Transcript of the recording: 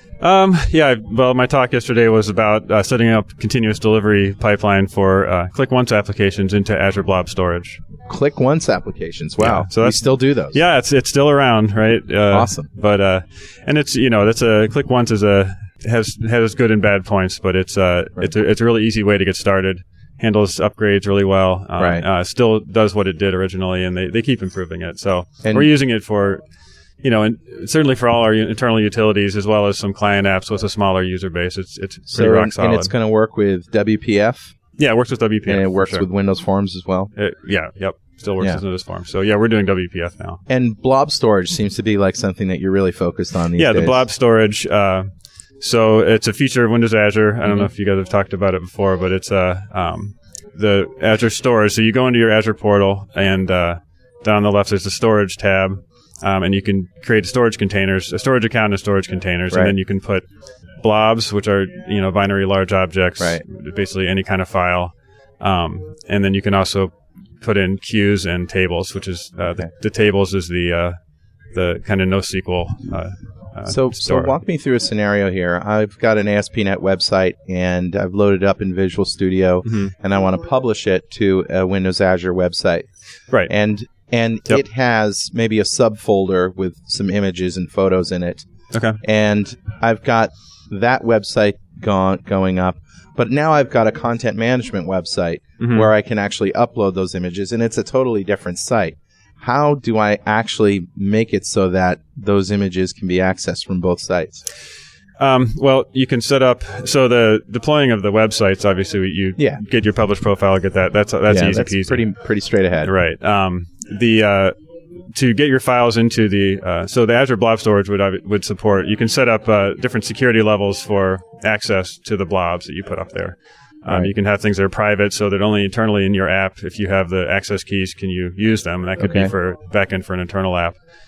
Um, yeah. I- Well, my talk yesterday was about uh, setting up continuous delivery pipeline for uh, click once applications into Azure Blob Storage. Click once applications. Wow, Yeah, so we that's- still do those. Yeah, it's it's still around, right? Uh, Awesome. But uh, and it's you know that's a click once is a has has good and bad points, but it's uh it's a, it's a really easy way to get started. Handles upgrades really well. Um, Right. Uh, still does what it did originally, and they, they keep improving it. So And- we're using it for. You know, and certainly for all our u- internal utilities as well as some client apps with a smaller user base, it's it's So pretty rock and, solid. and it's going to work with WPF yeah, it works with WPF. and it for works sure. with Windows Forms as well. It- yeah, yep, still works Yeah. with Windows Form. So yeah, we're doing WPF now. And blob storage seems to be like something that you're really focused on these yeah, the days. blob storage. Uh, so it's a feature of Windows Azure. I don't Mm-hmm. know if you guys have talked about it before, but it's uh, um, the Azure storage. So you go into your Azure portal, and uh, down on the left there's the storage tab, um, and you can create storage containers, a storage account, and storage containers, Right. and then you can put blobs, which are you know binary large objects, Right. basically any kind of file. Um, and then you can also put in queues and tables, which is uh, the, the tables is the uh, the kind of NoSQL. Uh, uh, so, so store. walk me through a scenario here. I've got an ASP.NET website and I've loaded it up in Visual Studio Mhm. and I want to publish it to a Windows Azure website. Right. And and Yep. it has maybe a subfolder with some images and photos in it. Okay. And I've got that website gone going up, but now I've got a content management website Mhm. where I can actually upload those images, and it's a totally different site. How do I actually make it so that those images can be accessed from both sites? Um, well, you can set up so the deploying of the websites. Obviously, you Yeah. get your published profile, get that. That's that's Yeah, easy peasy. pretty pretty straight ahead. Right. Um, the uh, to get your files into the uh, so the Azure Blob Storage would obvi- would support. You can set up uh, different security levels for access to the blobs that you put up there. Um, Right. You can have things that are private, so that only internally in your app, if you have the access keys, can you use them. And that could Okay. be for backend for an internal app,